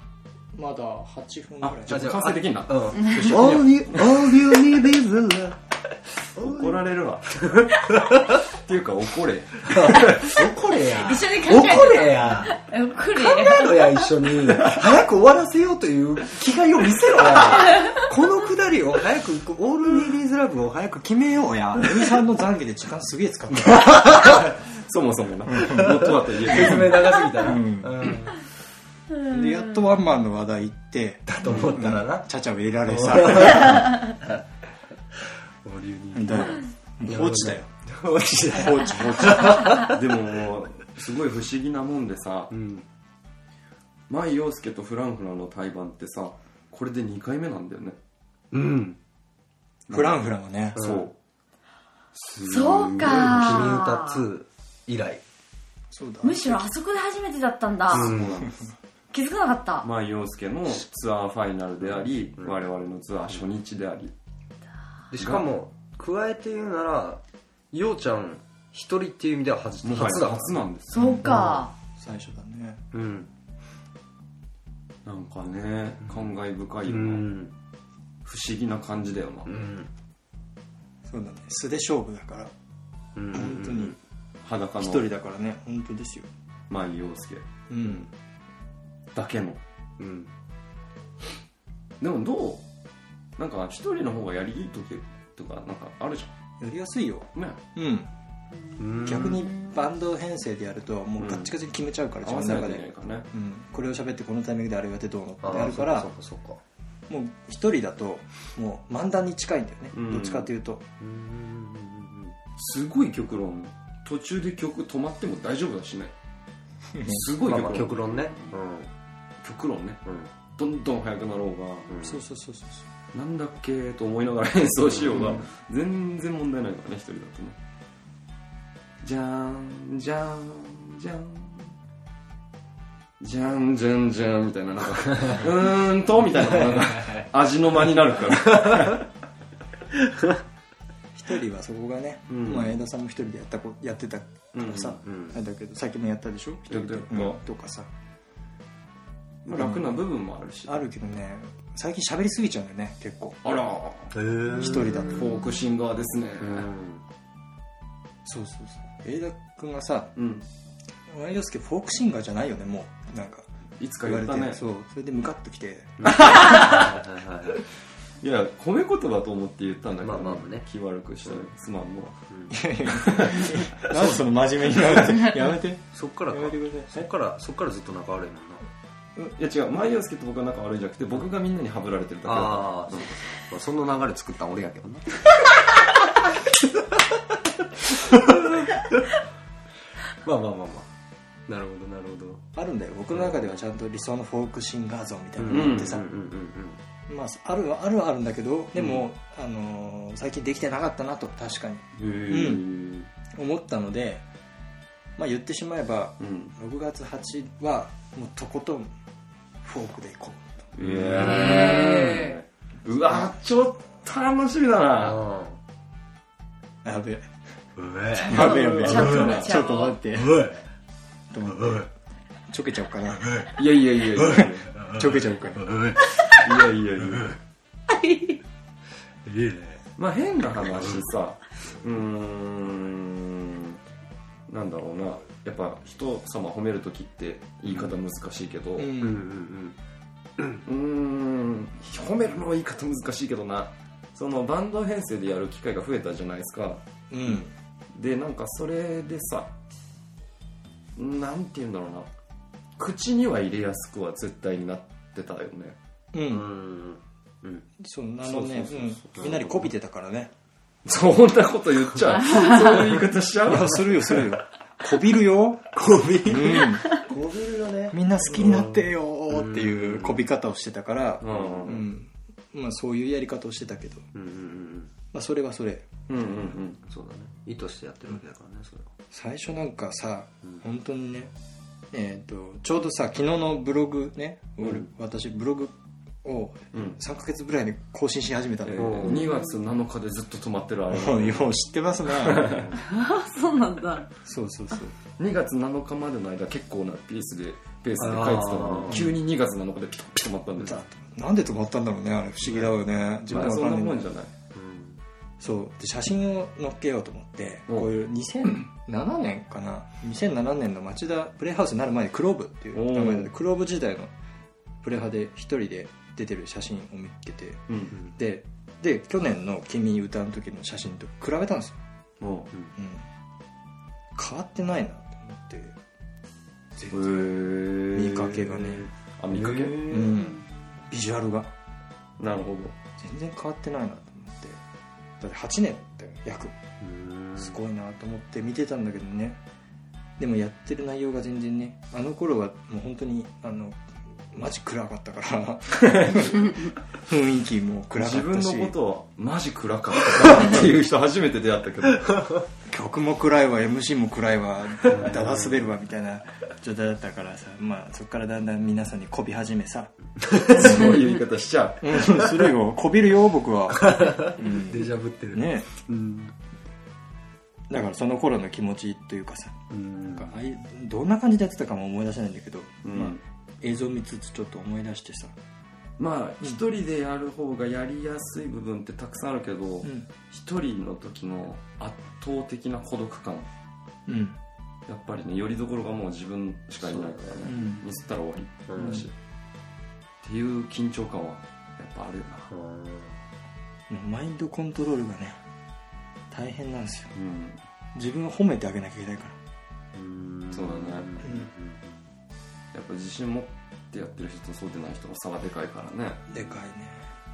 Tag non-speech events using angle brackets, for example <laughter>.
まだ8分ぐらい。じゃあ完成できんなうん。All you, all you need is love. 怒られる <laughs> わっていうか怒れ怒れや。一緒に考えて怒れや。来る考えろや、一緒に。早く終わらせようという気概を見せろや。このくだりを早く、All you need is love を早く決めようや。おじさんの懺悔で時間すげえ使った。そもそもな元はと言え説明長すぎたな。んうんで、やっとワンマンの話題行って、だと思ったらな。ちゃちゃを入れられさ。 All you need だよもう放置だよ。放置だよ。放置、放置。ばでももうすごい不思議なもんでさうん。舞陽介とフランフランの対バンってさこれで2回目なんだよねうん。フランフランはね。そうそう君歌か2以来。そうだ。むしろあそこで初めてだったんだ、うんそうなんです気づかなかった、舞陽介のツアーファイナルであり我々のツアー初日でありでしかも加えて言うならようちゃん一人っていう意味では初もは初だや初なんですよそうか、最初だね。うん、なんかね感慨深いうよなん不思議な感じだよなうんそうだね。素で勝負だから。うん本当に。裸一の人だからね。本当ですよ。舞陽介うん。だけのうんでもどうなんか一人の方がやりいい時とかなんかあるじやりやすいよ。ゃんねうん。うん逆にバンド編成でやるともうガッチガチに決めちゃうから、合わ自せ分なの中きゃいけないで、からねうん、これを喋ってこのタイミングであれをやってどうのあっーてあるからそうかそうかもう一人だともう漫談に近いんだよね、うんどっちかというとうんすごい極論途中で曲止まっても大丈夫だしねすごいまあ極まあ論,、極論ね極論ねうんうんどんどん速くなろうが、うん <laughs> そうそうそうそうなんだっけと思いながら演奏しようが、うん全然問題ないからね一人だとねじゃーんじゃーんじゃーんじゃんじゃんじゃんみたいななんかうーんとみたいななんか味の間になるから一人はそこがね、うんまあ、江田さんも一人でやったこやってたからさ、うんあれだけどさっきもやったでしょ一人で、やったうよんとかさまあ楽な部分もあるし、あるけどね最近喋りすぎちゃうんだよね結構あらうんへえ一人だとフォークシンガーですねうんそうそうそう江田君がさうん、 「お前洋介フォークシンガーじゃないよねもう」なんかいつか言わ言っれたて、ねそうそれでムカッときてはいはいはいはいいや褒め言葉と思って言ったんだけど、まあまあね気悪くしたらすまんもなんでその <laughs> 真面目になるって。やめて。やそっからかめてくださそっからそっからずっと仲悪いもんないや違う前洋介と僕は仲悪いんじゃなくて僕がみんなにハブられてるだけだからああそうかそうかその流れ作ったん俺やけどなまあまあまあまあなるほどなるほどい。あるんだよ。僕の中ではちゃんと理想のフォークシンガー像みたいなのがあってさうんう、んうんまあ、あるはあるはあるんだけどでも、あのー最近できてなかったなと確かにへー思ったので、まあ、言ってしまえばうん6月8はもうとことんフォークでいこううへうわちょっと楽しみだなやべえうえ <laughs> やべえやべえちゃんと見ちちょゃおうっと待ってうえと思ってうちょけちゃおうかないやいやいやいやいやちょけちゃおうかなういやいやいやえいいねまあ変な話さうーんなんだろうなやっぱ人様褒める時って言い方難しいけど、うんうんうんうーん褒めるのは言い方難しいけどなそのバンド編成でやる機会が増えたじゃないですかうんでなんかそれでさなんて言うんだろうな口には入れやすくは絶対になってたよねううんうんんうんそんなのねそうそうそううんみんなにこびてたからねそんなこと言っちゃうそういう言い方しちゃいうやするよするよ <laughs> こびるよこびるうんこびるよねみんな好きになってよーっていうこび方をしてたからう、んううんんまあ、そういうやり方をしてたけど、うんうんうんまあ、それはそれうんうんそうだね意図してやってるわけだからねそれは最初なんかさ、うん本当にね、えー、とちょうどさ昨日のブログね、俺うん私ブログをうん3ヶ月ぐらいに更新し始めたのえよ、ー2月7日でずっと止まってるあれ <laughs> もうよう知ってますね <laughs> そうなんだ。そうそうそう2月7日までの間結構なペースでペースで書いてたのあーに急に2月7日でピタッと止まったんですよなんで止まったんだろうねあれ不思議だよね自ま分あはそんなもんじじゃゃないうんそうで写真を載っけようと思ってうんこういう2007年かな2007年の町田プレイハウスになる前にクローブっていう名前うでんクローブ時代のプレハで一人で出てる写真を見つけてううんんでで去年の「君歌」の時の写真と比べたんですよ、うんうん、変わってないなと思って全然へえ見かけがねあ見かけ、へうーんビジュアルがなるほ全然変わってないなと思ってだって8年って約うんすごいなと思って見てたんだけどねでもやってる内容が全然ねあの頃はもう本当にあのマジ暗かったから <laughs> 雰囲気もど暗か自った分しのことはマジ暗かったなっていう人初めて出会ったけど <laughs> 曲も暗いわ MC も暗いわダダ滑るわみたいな状態だったからさまあそこからだんだん皆さんにこび始めさそういう言い方しちゃううんするよこびるよ僕は、うんデジャブってるねうんだからその頃の気持ちというかさうんなんかああいうどんな感じでやってたかも思い出せないんだけど、うんまあ、映像見つつちょっと思い出してさ、まあ一人でやる方がやりやすい部分ってたくさんあるけどん一、人の時の圧倒的な孤独感うんやっぱりねよりどころがもう自分しかいないからねうんミスったら終わりだし、うっていう緊張感はやっぱあるよなマインドコントロールがね大変なんですようん自分を褒めてあげなきゃいけないからうんそうだねやっぱ自信持ってやってる人とそうでない人の差がでかいからねでかいね